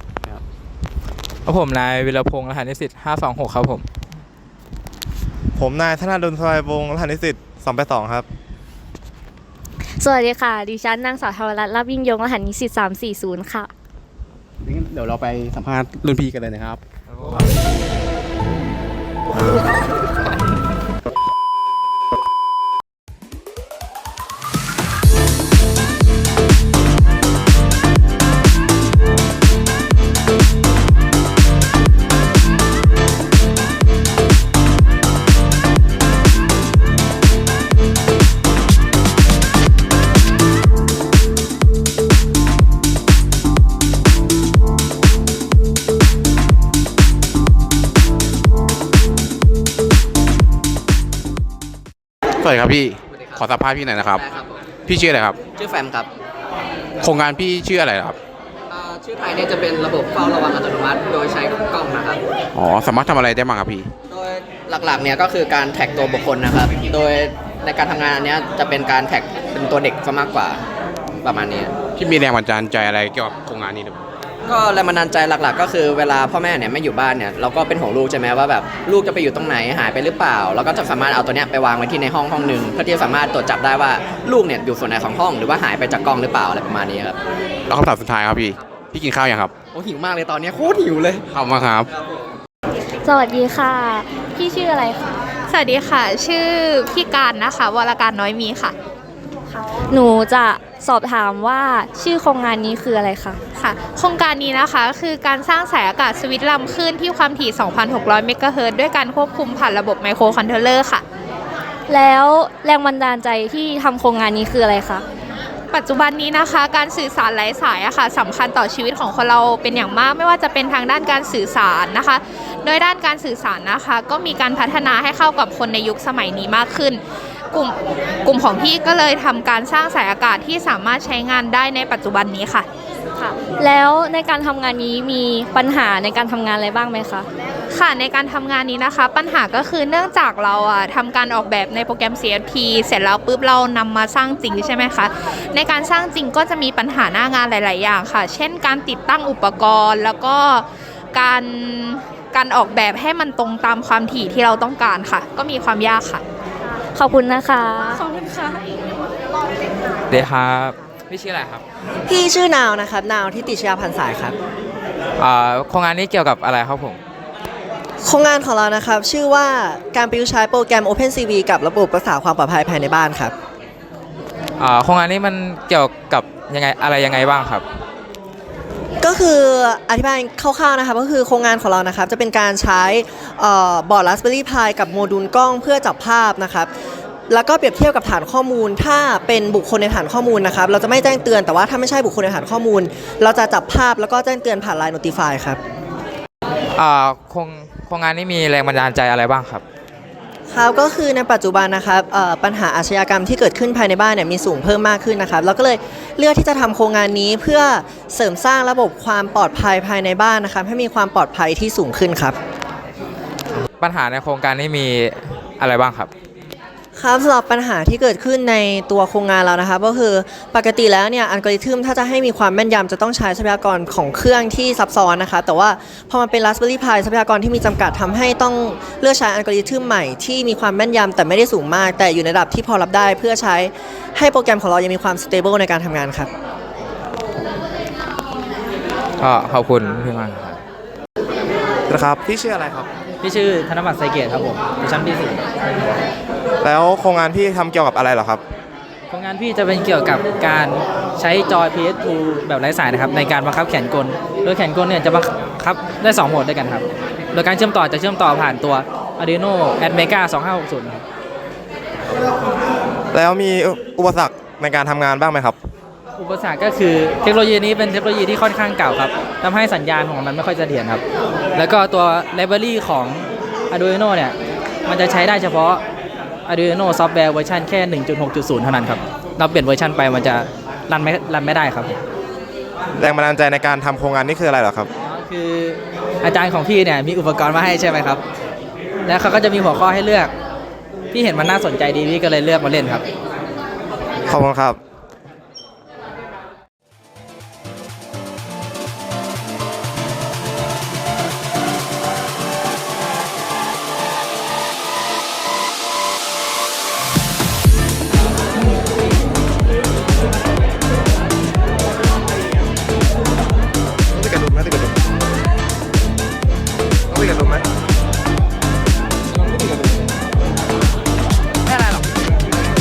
ครับผมนายวิรพงษ์รหัสนิสิต526 ครับผม ผมนายธนาดลสบายวงศ์รหัสนิสิต282 ครับ สวัสดีค่ะ ดิฉันนางสาวธวรัตน์รับยิ่งยงรหัสนิสิต340 ค่ะงั้นเดี๋ยวเราไปสัมภาษณ์รุ่นพี่กันเลยนะครับ วัสดีครับพี่ ขอสัมภาษณ์พี่หน่อยนะครับ ได้ครับผมพี่ชื่ออะไรครับ ชื่อแฟมครับโครงงานพี่ชื่ออะไรครับ อ่าชื่อไทยเนี่ยจะเป็นระบบเฝ้าระวังอัตโนมัติ โดยใช้กล้องนะครับ อ๋อ สามารถทำอะไรได้บ้างครับพี่ โดยหลักๆเนี่ยก็คือการแท็กตัวบุคคลนะครับ โดยในการทำงานอันเนี้ยจะเป็นการแท็กเป็นตัวเด็กซะมากกว่าประมาณนี้ พี่มีแรงบันดาลใจอะไรเกี่ยวกับโครงงานนี้หรือเปล่า ก็แรงบันดาลใจหลัก ๆ ก็คือเวลาพ่อแม่เนี่ยไม่อยู่บ้านเนี่ยเราก็เป็นห่วงลูกใช่ไหมว่าแบบลูกจะไปอยู่ตรงไหนหายไปหรือเปล่าเราก็จะสามารถเอาตัวเนี้ยไปวางไว้ที่ในห้องห้องหนึ่งเพื่อที่จะสามารถตรวจจับได้ว่าลูกเนี่ยอยู่ส่วนไหนของห้อง หรือว่าหายไปจากกล้องหรือเปล่าอะไรประมาณนี้ครับแล้วคำถามสุดท้ายครับพี่ พี่กินข้าวยังครับโอ้หิวมากเลยตอนเนี้ยโคตรหิวเลย ข้าวมากครับ สวัสดีค่ะ พี่ชื่ออะไรคะ สวัสดีค่ะ ชื่อพี่การนะคะ วรการน้อยมีค่ะ หนูจะสอบถามว่าชื่อโครงงานนี้คืออะไรคะ ค่ะ โครงการนี้นะคะคือการสร้างสายอากาศสวิตช์ลำคลื่นที่ความถี่ 2,600 เมกะเฮิรตซ์ด้วยการควบคุมผ่านระบบไมโครคอนโทรลเลอร์ค่ะ แล้วแรงบันดาลใจที่ทำโครงงานนี้คืออะไรคะ ปัจจุบันนี้นะคะ การสื่อสารไร้สายอะค่ะสำคัญต่อชีวิตของคนเราเป็นอย่างมาก ไม่ว่าจะเป็นทางด้านการสื่อสารนะคะ โดยด้านการสื่อสารนะคะ ก็มีการพัฒนาให้เข้ากับคนในยุคสมัยนี้มากขึ้น กลุ่มกลุ่มของพี่ก็เลยทำการสร้างสายอากาศที่สามารถใช้งานได้ในปัจจุบันนี้ค่ะ แล้วในการทำงานนี้มีปัญหาในการทำงานอะไรบ้างไหมคะ ค่ะในการทำงานนี้นะคะ ปัญหาก็คือเนื่องจากเราอะทำการออกแบบในโปรแกรม CFT เสร็จแล้วปุ๊บเรานำมาสร้างจริงใช่ไหมคะ ในการสร้างจริงก็จะมีปัญหาหน้างานหลาย ๆ อย่างค่ะ เช่น การติดตั้งอุปกรณ์แล้วก็การการออกแบบให้มันตรงตามความถี่ที่เราต้องการค่ะ ก็มีความยากค่ะ ขอบคุณนะคะ ขอบคุณค่ะเดี๋ยวครับพี่ชื่ออะไรครับพี่ชื่อนาวนะครับนาวทิติชยาพันสายครับอ่าโครงงานนี้เกี่ยวกับอะไรครับผม โครงงานของเรานะครับ ชื่อว่าการประยุกต์ใช้โปรแกรม OpenCV กับระบบรักษาความปลอดภัยภายในบ้านครับ อ่าโครงงานนี้มันเกี่ยวกับยังไงอะไรยังไงบ้างครับ ก็คืออธิบายคร่าวๆนะครับก็คือโครงงานของเรานะครับจะเป็นการใช้บอร์ด Raspberry Pi กับโมดูลกล้องเพื่อจับภาพนะครับแล้วก็เปรียบเทียบกับฐานข้อมูล ถ้าเป็นบุคคลในฐานข้อมูลนะครับ เราจะไม่แจ้งเตือนแต่ว่าถ้าไม่ใช่บุคคลในฐานข้อมูล เราจะจับภาพแล้วก็แจ้งเตือนผ่าน Line Notify ครับ อ่าโครงโครงงานนี้มีแรงบันดาลใจอะไรบ้างครับ ครับก็คือในปัจจุบันนะครับปัญหาอาชญากรรมที่เกิดขึ้นภายในบ้านเนี่ยมีสูงเพิ่มมากขึ้นนะครับเราก็เลยเลือกที่จะทำโครงงานนี้เพื่อเสริมสร้างระบบความปลอดภัยภายในบ้านนะครับให้มีความปลอดภัยที่สูงขึ้นครับ ปัญหาในโครงการนี้มีอะไรบ้างครับ ครับสำหรับปัญหาที่เกิดขึ้นในตัวโครงงานเรานะครับก็คือปกติแล้วเนี่ยอัลกอริทึมถ้าจะให้มีความแม่นยำจะต้องใช้ทรัพยากรของเครื่องที่ซับซ้อนนะคะ แต่ว่าพอมันเป็น Raspberry Pi ทรัพยากรที่มีจำกัดทำให้ต้องเลือกใช้อัลกอริทึมใหม่ที่มีความแม่นยำแต่ไม่ได้สูงมาก แต่อยู่ในระดับที่พอรับได้เพื่อใช้ให้โปรแกรมของเรายังมีความ stable ในการทำงานครับก็ขอบคุณพี่มากครับนะครับพี่ชื่ออะไรครับพี่ชื่อธนบัตรไซเกตครับผมอยู่ชั้นปีสี่ แล้วโครงงานพี่ทำเกี่ยวกับอะไรเหรอครับโครงงานพี่จะเป็นเกี่ยวกับการใช้จอย PS2 แบบไร้สายนะครับในการบังคับแขนกล โดยแขนกลเนี่ยจะบังคับได้2โหมดด้วยกันครับ โดยการเชื่อมต่อจะเชื่อมต่อผ่านตัว Arduino Atmega 2560ครับแล้วมีอุปสรรคในการทำงานบ้างไหมครับ อุปสรรคก็คือเทคโนโลยีนี้เป็นเทคโนโลยีที่ค่อนข้างเก่าครับทำให้สัญญาณของมันไม่ค่อยเสถียรครับ แล้วก็ตัวไลบรารีของ Arduino เนี่ยมันจะใช้ได้เฉพาะ Arduino ซอฟต์แวร์เวอร์ชันแค่ 1.6.0 เท่านั้นครับเราเปลี่ยนเวอร์ชันไปมันจะรันไม่รันไม่ได้ครับแรงบันดาลใจในการทำโครงงานนี้คืออะไรเหรอครับ คืออาจารย์ของพี่เนี่ยมีอุปกรณ์มาให้ใช่ไหมครับ แล้วเขาก็จะมีหัวข้อให้เลือก พี่เห็นมันน่าสนใจดีพี่ก็เลยเลือกมาเล่นครับ ขอบคุณครับ